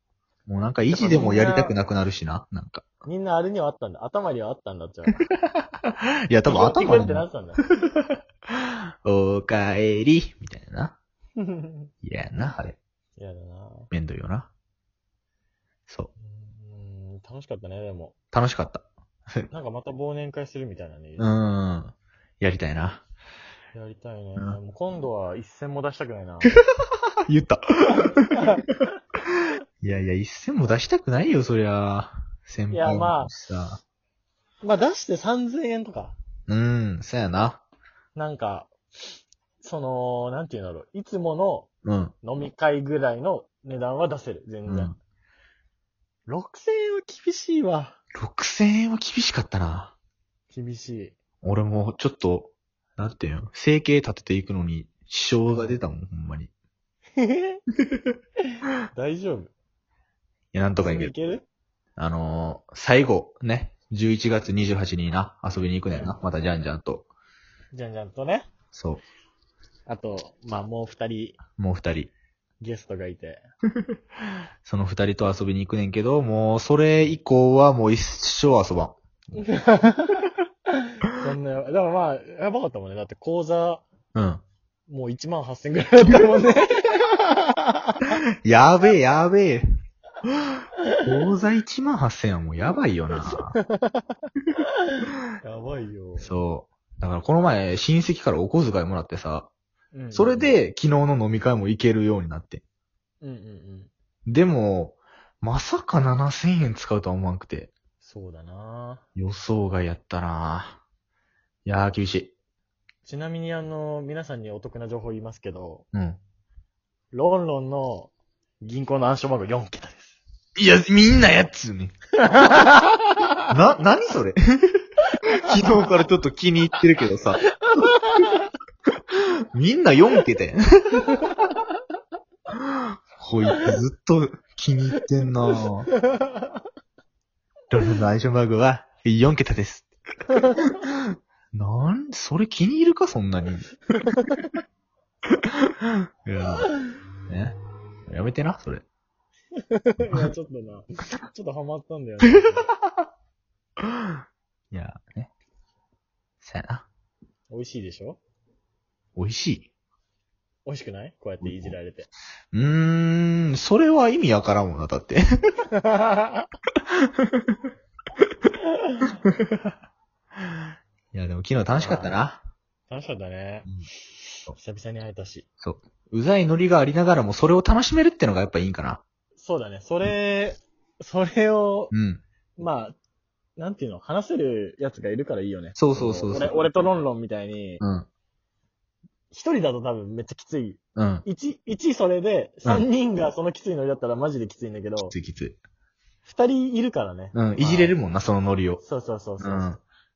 うなんか意地でもやりたくなくなるしな。なんか。う、みんなあれにはあったんだ。頭にはあったんだって。いや、多分ピコ頭 ってなの。ってたんだ。おかえり、みたいな。い嫌やな、あれ。やだなめんどいよな。そう。うん、楽しかったね、でも。楽しかった。なんかまた忘年会するみたいなね。うん。やりたいな。やりたいね。うんもう今度は一銭も出したくないな。言った。 いやいや、一銭も出したくないよ、そりゃ。先輩いやまあもさ。 まあ出して3000円とか。うん、そやな。なんか、その、なんていうんだろう。いつもうん。の飲み会ぐらいの値段は出せる。全うん然。6000円は厳しいわ。 6000円は厳しかったな。厳しい。俺もちょっと、なんていうの、生計立てていくのに支障が出たもん、ほんまに。い 大丈夫。や、なんとかいけいる。けるあのー、最後、ね。11月28日にな、遊びに行くねんな。またじゃんじゃんと。じゃんじゃんとね。そあと、まあもう二人う。もう二人。ゲストがい て。その二人と遊びに行くねんけど、もう、それ以降はもう一生遊ばん。そんな、でもまあ、やばかったもんね。だって講座、うん。もう1万8000ぐらいだったもんね。やべえ、やべえ。口座1万8000はもうやばいよな。 やばいよ。そう。だからこの前、親戚からお小遣いもらってさ、うんそれ、で昨日の飲み会も行けるようになって。うんうんうん。でも、まさか7000円使うとは思わんくて、そうだな予想外やったなぁ。いやー厳しい。ちなみにあの、皆さんにお得な情報言いますけど、うん。ロンロンの銀行の暗証番号4桁 です。いや、みんなやっつうねん。 な、なにそれ 昨日からちょっと気に入ってるけどさ。 みんな4桁やん。 こいつずっと気に入ってんなぁ。ロルの相性バグは4桁です。 なん、それ気に入るかそんなに。い や、ね。やめてな、それ。いや、ちょっとな、ちょっとハマったんだよ ね。いや、ね。さやな。美味しいでしょ美味しい。美味しくないこうやっていじられて。うーん、それは意味わからんもんな、だって。 いや、でも昨日楽しかったな。楽しかったねうん。久々に会えたし。うざいノリがありながらもそれを楽しめるってのがやっぱいいんかな。そうだね。それ、それを、うん。まあ、なんていうの、話せるやつがいるからいいよね。そうそうそうそう俺俺とロンロンみたいに、うん。一人だと多分めっちゃきつい。うん。一、一それで、三人がそのきついノリだったらマジできついんだけどき、ついきつい。二人いるからね。うん。いじれるもんな、そのノリを。そうそうそうそうう。ん。